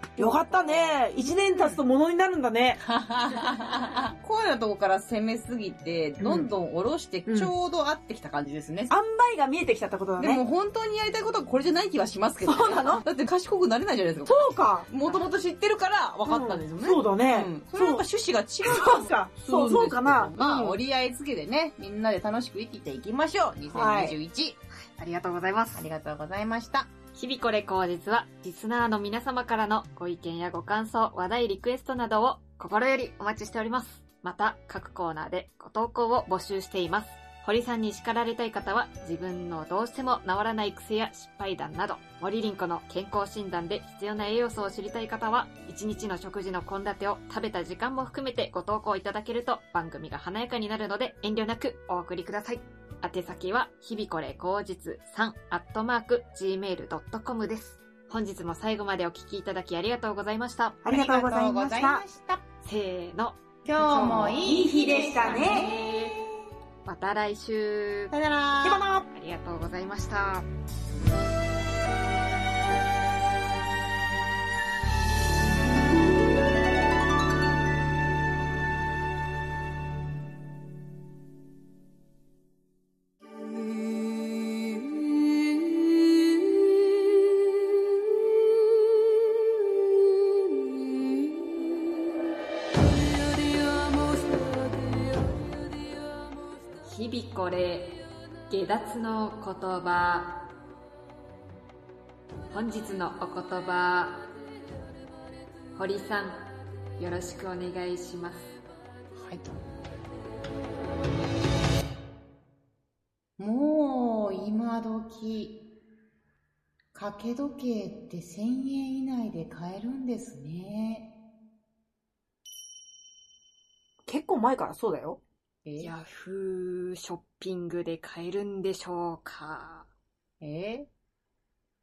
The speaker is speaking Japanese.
よかったね。一年経つとものになるんだね。声のとこから攻めすぎて、どんどん下ろして、うんちょうど合ってきた感じですね。塩梅が見えてきたってことだでね。も本当にやりたいことはこれじゃない気はしますけど、そうなのだって賢くなれないじゃないですか。そうか。もともと知ってるから分かったんですよね。うんそうだねうん。。それはなそんうか。趣旨が違うそうか。そう、そうかな。まあ、うん折り合いつけてね、みんなで楽しく生きていきましょう。2021。はいありがとうございますあ。りがとうございました。日々これ口実は、リスナーの皆様からのご意見やご感想、話題リクエストなどを心よりお待ちしております。また、各コーナーでご投稿を募集しています。堀さんに叱られたい方は、自分のどうしても治らない癖や失敗談など、森凛子の健康診断で必要な栄養素を知りたい方は、一日の食事の献立を食べた時間も含めてご投稿いただけると、番組が華やかになるので、遠慮なくお送りください。宛先は、日々これ後日3アットマーク gmail.com です。本日も最後までお聞きいただきありがとうございました。ありがとうございまありがとうごしたざいました。せーの。今日もいい日でしたね。ね。また来週。さよなら手放ありがとうございました。日々これ下脱の言葉本日のお言葉堀さんよろしくお願いしますはい。もう今時掛け時計って1000円以内で買えるんですね。結構前からそうだよ。えヤフーショッピングで買えるんでしょうかえ